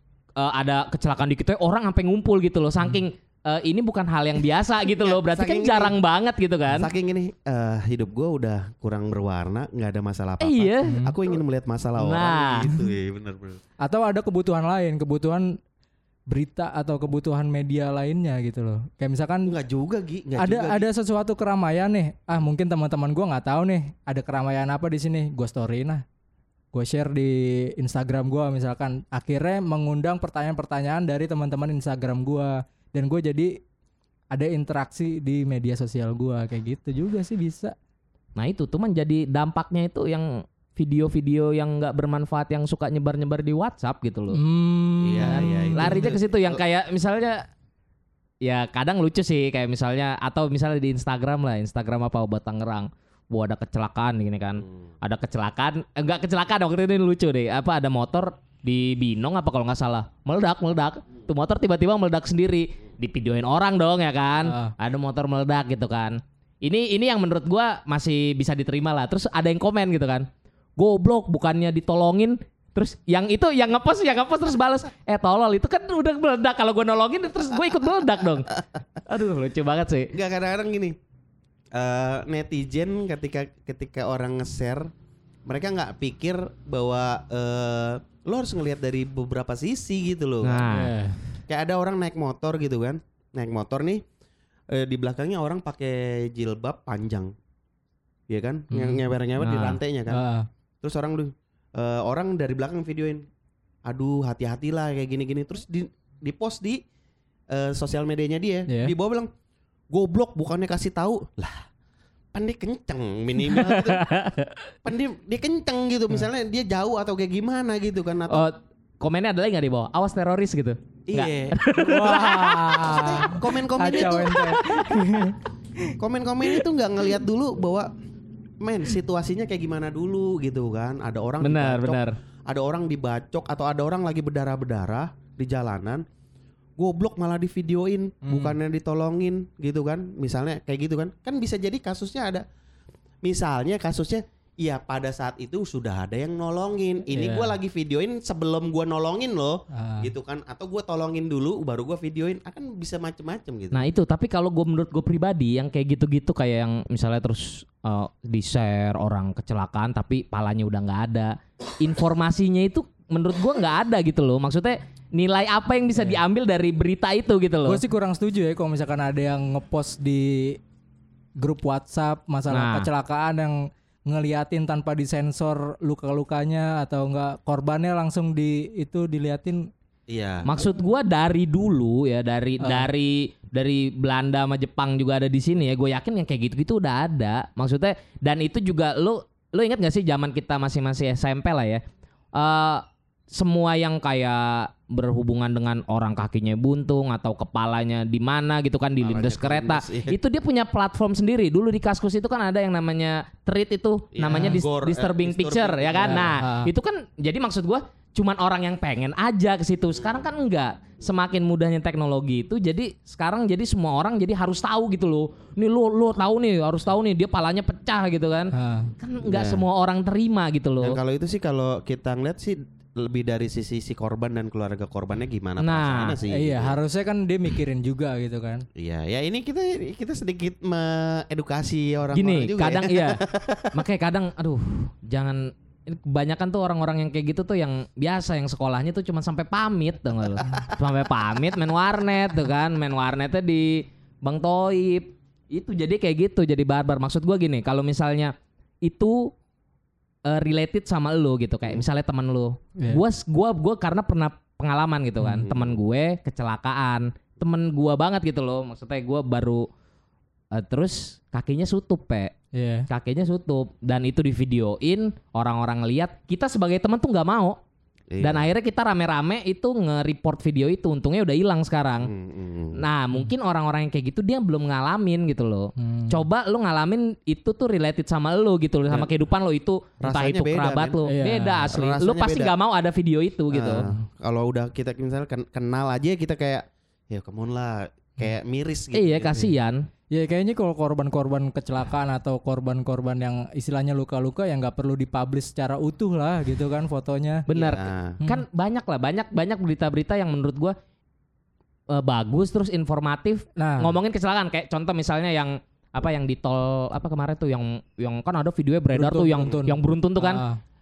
eh, ada kecelakaan dikit orang sampai ngumpul gitu loh. Saking eh, ini bukan hal yang biasa gitu loh. Berarti kan Saking jarang banget gitu kan? saking ini eh, hidup gua udah kurang berwarna, nggak ada masalah apa-apa. Iya. Aku ingin melihat masalah Nah. orang gitu ya, benar-benar. atau ada kebutuhan lain kebutuhan berita atau kebutuhan media lainnya gitu loh kayak misalkan Enggak juga, Gi. Nggak ada juga, Gi. ada sesuatu keramaian nih ah mungkin teman-teman gua nggak tahu nih ada keramaian apa di sini gue storyin nah gue share di Instagram gua misalkan akhirnya mengundang pertanyaan-pertanyaan dari teman-teman Instagram gua dan gue jadi ada interaksi di media sosial gua kayak gitu juga sih bisa Nah itu tuh man jadi dampaknya itu yang video-video yang nggak bermanfaat yang suka nyebar-nyebar di WhatsApp gitu loh. Hmm. Iya, iya. itu. Larinya ke situ yang kayak misalnya ya kadang lucu sih kayak misalnya atau misalnya di Instagram lah, Instagram apa obat Tangerang. Wah ada kecelakaan gini kan. Ada kecelakaan, eh, enggak kecelakaan waktu itu ini lucu deh. Apa ada motor di Binong apa kalau nggak salah. Meledak, meledak. Tuh motor tiba-tiba meledak sendiri. Divideoin orang dong ya kan. Ah. Ada motor meledak gitu kan. Ini ini yang menurut gua masih bisa diterima lah. Terus ada yang komen gitu kan. Goblok bukannya ditolongin Terus yang itu yang ngepost yang ngepost terus balas eh tolol itu kan udah meledak kalau gue nolongin terus gue ikut meledak dong. Aduh lucu banget sih. Enggak kadang-kadang gini. eh netizen ketika ketika orang nge-share mereka nggak pikir bahwa eh lo harus ngelihat dari beberapa sisi gitu loh. Nah. Kayak ada orang naik motor gitu kan. Naik motor nih eh, di belakangnya orang pakai jilbab panjang. Iya kan? Yang nyewer-nyewer di Nah. rantainya kan. Ah. Terus orang lu eh, orang dari belakang videoin. Aduh, hati-hatilah kayak gini-gini. Terus di di post di eh, sosial medianya dia. Iya. Di bawah bilang, "Goblok, bukannya kasih tahu." Lah, pan dia kenceng minimal gitu. pan dia, dia kenceng gitu. Misalnya dia jauh atau kayak gimana gitu kan atau oh, komennya ada lagi nggak di bawah? Awas teroris gitu. Iya. Wah. Komen-komen itu komen-komen itu nggak ngelihat dulu bahwa men situasinya kayak gimana dulu gitu kan. Ada orang Benar, dibacok, benar. ada orang dibacok atau ada orang lagi berdarah-berdarah di jalanan goblok malah divideoin bukannya ditolongin gitu kan misalnya kayak gitu kan kan bisa jadi kasusnya ada misalnya kasusnya Iya pada saat itu sudah ada yang nolongin. Ini Iya. gua lagi videoin sebelum gua nolongin loh, Ah. gitu kan? Atau gua tolongin dulu, baru gua videoin. Akan bisa macem-macem gitu. Nah itu tapi kalau gue menurut gue pribadi yang kayak gitu-gitu kayak yang misalnya terus eh, di share orang kecelakaan tapi palanya udah nggak ada informasinya itu menurut gue nggak ada gitu loh maksudnya nilai apa yang bisa diambil dari berita itu gitu loh Gue sih kurang setuju ya kalau misalkan ada yang ngepost di grup WhatsApp masalah Nah. kecelakaan yang ngeliatin tanpa disensor luka-lukanya atau enggak korbannya langsung di itu diliatin Iya. Maksud gua dari dulu ya dari dari dari Belanda sama Jepang juga ada di sini ya. Gue yakin yang kayak gitu-gitu udah ada. Maksudnya dan itu juga lu lu ingat gak sih zaman kita masih masih SMP lah ya. Eh semua yang kayak berhubungan dengan orang kakinya buntung atau kepalanya di mana gitu kan di lindas kereta iya. itu dia punya platform sendiri dulu di kaskus itu kan ada yang namanya treat itu Iya, namanya dis- gore, eh, disturbing, disturbing picture ya kan picture. nah Ah. itu kan jadi maksud gua cuman orang yang pengen aja ke situ. Sekarang kan enggak. Semakin mudahnya teknologi itu jadi sekarang jadi semua orang jadi harus tahu gitu loh. Nih lu lu tahu nih, harus tahu nih dia palanya pecah gitu kan. Ah. Kan enggak Ya. semua orang terima gitu Dan loh. kalau itu sih kalau kita ngeliat sih lebih dari sisi si korban dan keluarga korbannya gimana Nah, sih. iya harusnya kan dia mikirin juga gitu kan Iya, ya ini kita kita sedikit mengedukasi orang Gini, juga kadang ya. iya. Makanya kadang aduh, jangan kebanyakan tuh orang-orang yang kayak gitu tuh yang biasa yang sekolahnya tuh cuma sampai pamit tuh lo. sampai pamit main warnet tuh kan, main warnetnya di Bang Toib. Itu jadi kayak gitu, jadi barbar. Maksud gua gini, kalau misalnya itu eh, related sama lo gitu kayak misalnya teman lo. Iya. Gua gua gua karena pernah pengalaman gitu kan. Hmm. Temen gue kecelakaan. Temen gua banget gitu loh. Maksudnya gua baru eh, terus kakinya sutup, Pe Iya kakinya sutup dan itu di videoin orang-orang lihat kita sebagai teman tuh nggak mau Iya. dan akhirnya kita rame-rame itu nge-report video itu untungnya udah hilang sekarang Hmm, hmm, hmm. nah mungkin orang-orang yang kayak gitu dia belum ngalamin gitu loh Hmm. coba lu ngalamin itu tuh related sama lu gitu loh sama kehidupan lo itu entah Rasanya itu beda, kerabat men. lo Iya. beda asli lu Rasanya pasti beda. nggak mau ada video itu gitu Ah, kalau udah kita misalnya ken- kenal aja kita kayak ya come on lah kayak miris gitu. iya gitu. kasihan Ya kayaknya kalau korban-korban kecelakaan atau korban-korban yang istilahnya luka-luka yang nggak perlu dipublish secara utuh lah gitu kan fotonya. benar Iya. kan banyak lah banyak banyak berita-berita yang menurut gua eh, bagus terus informatif Nah, ngomongin kecelakaan kayak contoh misalnya yang apa yang di tol apa kemarin tuh yang yang kan ada videonya beredar Beruntun, tuh yang beruntun. yang beruntun tuh kan ah,